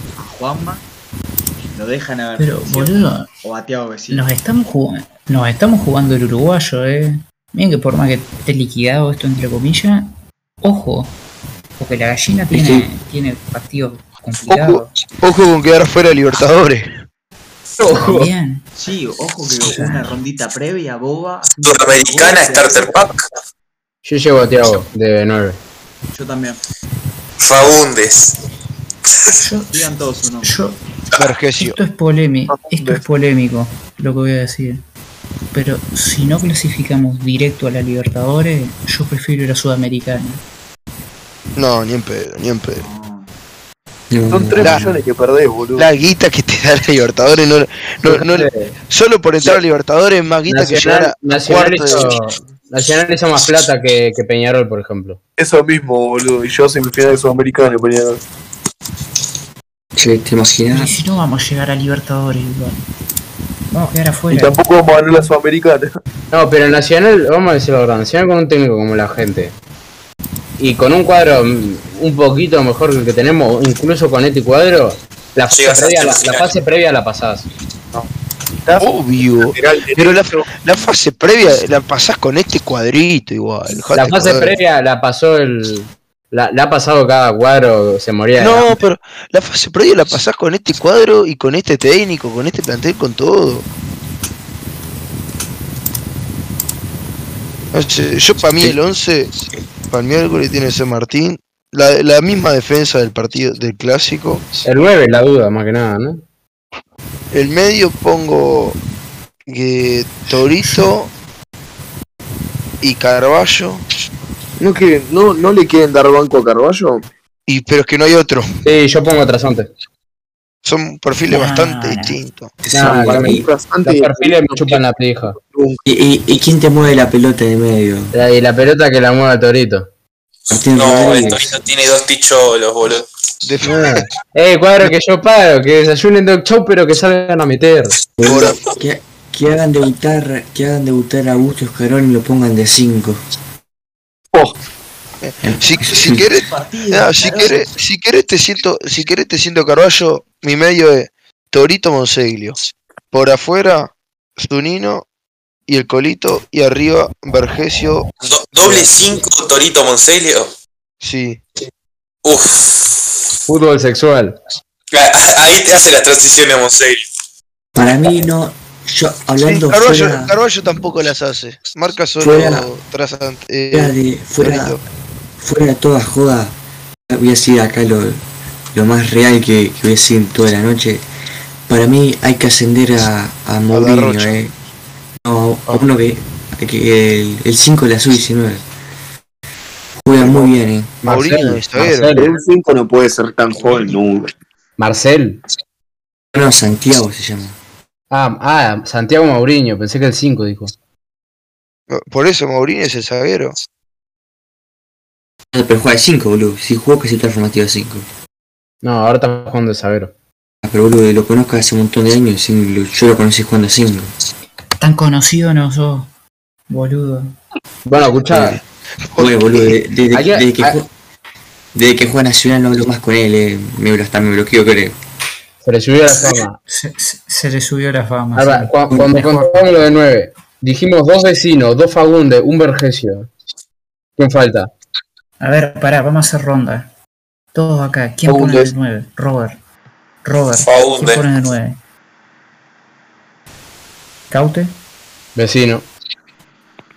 a Juanma, lo dejan a Pero, Vecino boludo, o a Tiago Vecino. nos estamos jugando, nos estamos jugando el uruguayo, eh. Miren que por más que esté liquidado esto entre comillas, ojo, porque la gallina tiene, tiene partidos complicados. Ojo, ojo con quedar afuera de Libertadores. También. Sí, ojo que una rondita previa, boba. Sudamericana, Starter Pack, Yo llevo a Tiago de 9. Yo también. Fagundes. Yo, Digan todos su nombre. yo- Vergesio. esto es polémico, esto es polémico, lo que voy a decir. Pero si no clasificamos directo a la Libertadores, yo prefiero ir a Sudamericana. No, ni en pedo, ni en pedo. No, Son 3 La- millones que perdés, boludo. La guita que te da la Libertadores no, no, no- solo por entrar a Libertadores es más guita que llegar Nacional, a Nacional, cuarto de- hizo, Nacional hizo más plata que, que Peñarol, por ejemplo. Eso mismo, boludo. Y yo semifinal de Sudamericana le ponía. che, ¿te Y imaginas? si no vamos a llegar a Libertadores igual. Vamos a quedar Y afuera. tampoco vamos a ganar la Sudamericana. No, pero Nacional, vamos a decirlo la verdad, Nacional con un técnico como la gente. Y con un cuadro mm, un poquito mejor que el que tenemos, incluso con este cuadro, la fase, Llegas a previa, la, semifinal. la fase previa la pasás. Obvio. Lateral Pero la, la fase previa la pasás con este cuadrito igual. La dejate fase joder. previa la pasó el. La, la ha pasado cada cuadro, se moría. de No, hambre. pero la fase previa la pasás con este cuadro y con este técnico, con este plantel, con todo. No sé, Ah, Yo para mí el 11, para el miércoles tiene que ser Martín. La, la misma defensa del partido del clásico. El 9, la duda, más que nada, ¿no? El medio pongo eh, Torito y Carballo. ¿No, quieren- no, ¿No le quieren dar banco a Carballo? Y, pero es que no hay otro. Sí, yo pongo trasante. Son perfiles No, bastante no, no. distintos. Nah, para mí, y, Los Bastante. perfiles me chupan la pija. y- y quién te mueve la pelota de medio? La- Y la pelota que la mueva el torito. Martín No, el Rodríguez. Torito tiene dos ticholos, boludo. Def- Eh, cuadro que yo paro, que desayunen dog show, pero que salgan a meter. Ahora, Que, que hagan debutar, que hagan debutar a Augusto Escarón y lo pongan de 5. si, si querés, ah, si querés, si querés te siento, si querés te siento Carballo, mi medio es Torito Monseglio. Por afuera, Zunino y el Colito, y arriba Vergesio, Do- doble 5 Torito Moncelio. sí. Uf. Fútbol sexual. Ah, Ahí te hace las transiciones Moncelio. Para mí no, yo hablando Sí, Carballo, fuera, Carballo tampoco las hace. Marca solo Fuera. tras eh, fuera de fuera, Torito. fuera de toda joda, voy a decir acá lo, lo más real que, que voy a decir en toda la noche. Para mí hay que ascender a, a Mourinho, Garrocho. eh. No, a uno que, a que el- el 5 de la sub-19. Juega muy bien, eh. Mourinho, Marcel, Instagram. Marcel, El 5 no puede ser tan joven nunca. Marcel. No, Santiago se llama. Ah, ah, Santiago Mauriño, pensé que el 5 dijo. Por eso Mourinho es el zaguero. Ah, Pero juega de 5, boludo. Si jugó casi toda la formativa de 5. No, ahora está jugando de Sabero. Ah, Pero boludo, lo conozco hace un montón de años. sin- lo- Yo lo conocí jugando a 5. Tan conocido no sos, boludo. Bueno, Eh, escuchá, Oye, boludo, de- de- de- Ayer- desde, que a- jue- desde que juega Nacional no hablo más con él, eh. me, blo- hasta me bloqueo, creo. se le subió la fama. Se, se- se le subió la fama. Ahora, sí. cu- cuando contamos lo de 9, dijimos dos vecinos, dos Fagundes, un Vergesio. ¿Quién falta? A ver, pará, vamos a hacer ronda. Todos acá. ¿Quién pone Fagundes. el 9? Robert. Robert. Fagundes. ¿Quién pone el 9? Caute, Vecino.